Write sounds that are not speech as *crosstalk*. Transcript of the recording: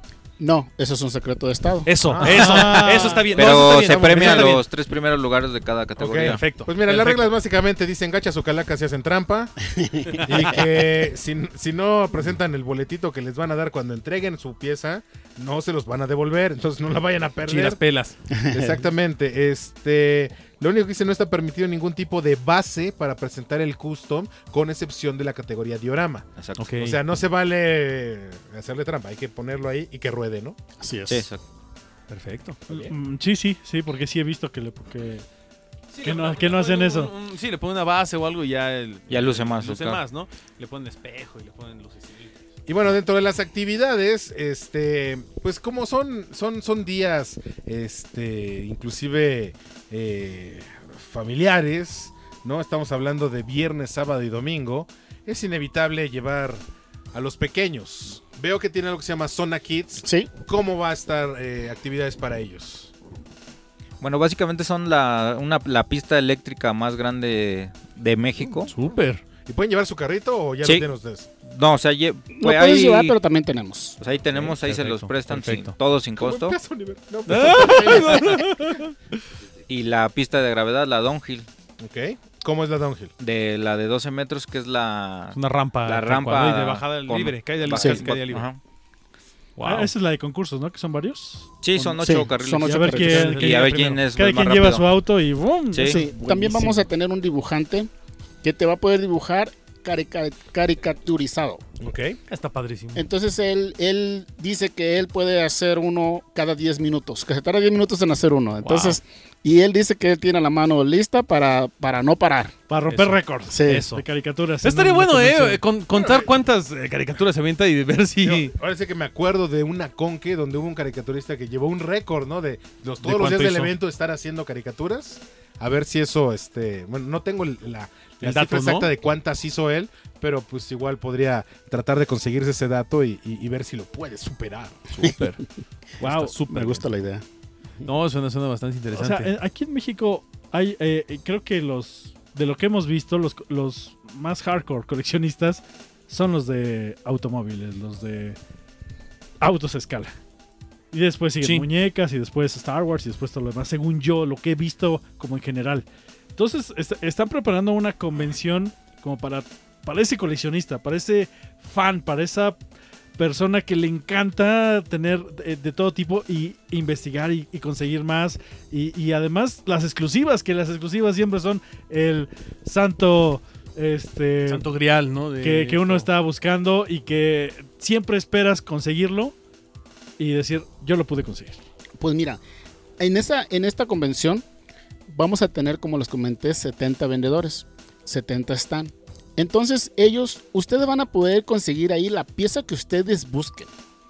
No, eso es un secreto de Estado. eso Ah. eso eso está bien Pero eso está bien, se eso premian bien. los tres primeros lugares de cada categoría. perfecto Pues mira, las perfecto. reglas básicamente dicen gacha su calaca si hacen trampa y *laughs* que si, si no presentan el boletito que les van a dar cuando entreguen su pieza, no se los van a devolver, entonces no la vayan a perder. pelas Exactamente, este, lo único que dice no está permitido ningún tipo de base para presentar el custom con excepción de la categoría diorama. Exacto. O sea, no se vale hacerle trampa, hay que ponerlo ahí y que ruede, ¿no? Así es. Sí, exacto. perfecto Mm, Sí, sí, sí, porque sí he visto que le... Porque... Sí, ¿Qué le no- hacen eso? un- un- sí, le ponen una base o algo y ya el- Ya luce más, Luce claro. más, ¿no? Le ponen espejo y le ponen luces. Y bueno, dentro de las actividades, este, pues como son, son, son días, este, inclusive eh, familiares, ¿no? Estamos hablando de viernes, sábado y domingo. Es inevitable llevar a los pequeños. Veo que tiene algo que se llama Zona Kids. Sí, ¿Cómo va a estar eh, actividades para ellos? Bueno, básicamente son la, una, la pista eléctrica más grande de México. Súper. ¿Y pueden llevar su carrito o ya Sí. lo tienen ustedes? No, o sea, lle- lo pues puedes ahí, llevar, pero también tenemos. pues ahí tenemos, ahí se los prestan sin, todos sin ¿Cómo costo. No, pues, *laughs* Y la pista de gravedad, la downhill, ok. ¿Cómo es la downhill? de la de 12 metros, que es la, Es una rampa. la rampa cual, ¿no? Y de bajada con- libre. Caída libre. casi caída libre. Ajá. Wow. Ah, esa es la de concursos, ¿no? Que son varios. Sí, son Sí, ocho carriles. son Y ocho a ver carriles. quién, Y quién y a ver quién es Cada el quien más lleva su auto y ¡boom! Sí. Sí, también vamos a tener un dibujante que te va a poder dibujar carica- caricaturizado. Ok. Está padrísimo. Entonces él, él dice que él puede hacer uno cada 10 minutos, que se tarda 10 minutos en hacer uno. Entonces, y él dice que él tiene la mano lista para, para no parar. Para romper récords. Sí. Eso. De caricaturas. Estaría bueno. ¿eh? Con- contar cuántas eh, caricaturas se avienta y ver si. Yo, ahora sí que me acuerdo de una conque donde hubo un caricaturista que llevó un récord, ¿no? De los, todos los días del evento estar haciendo caricaturas. A ver si eso, este, bueno, no tengo el- la, dato, cifra exacta ¿no? de cuántas hizo él, pero pues igual podría tratar de conseguirse ese dato y, y- y ver si lo puede superar. Súper. *laughs* Wow. Súper. Me gusta la idea. No, suena, suena bastante O sea, interesante. aquí en México hay, eh, eh, creo que los, de lo que hemos visto, los, los más hardcore coleccionistas son los de automóviles, los de autos a escala. Y después siguen Sí. muñecas y después Star Wars y después todo lo demás, según yo, lo que he visto como en general. Entonces, est- están preparando una convención como para, para ese coleccionista, para ese fan, para esa persona que le encanta tener de, de todo tipo y investigar y, y conseguir más. Y, y además las exclusivas, que las exclusivas siempre son el santo... Este, Santo Grial, ¿no? De- que, que uno está buscando y que siempre esperas conseguirlo y decir, yo lo pude conseguir. Pues mira, en, esa, en esta convención vamos a tener, como les comenté, 70 vendedores, 70 están. Entonces ellos, ustedes van a poder conseguir ahí la pieza que ustedes busquen.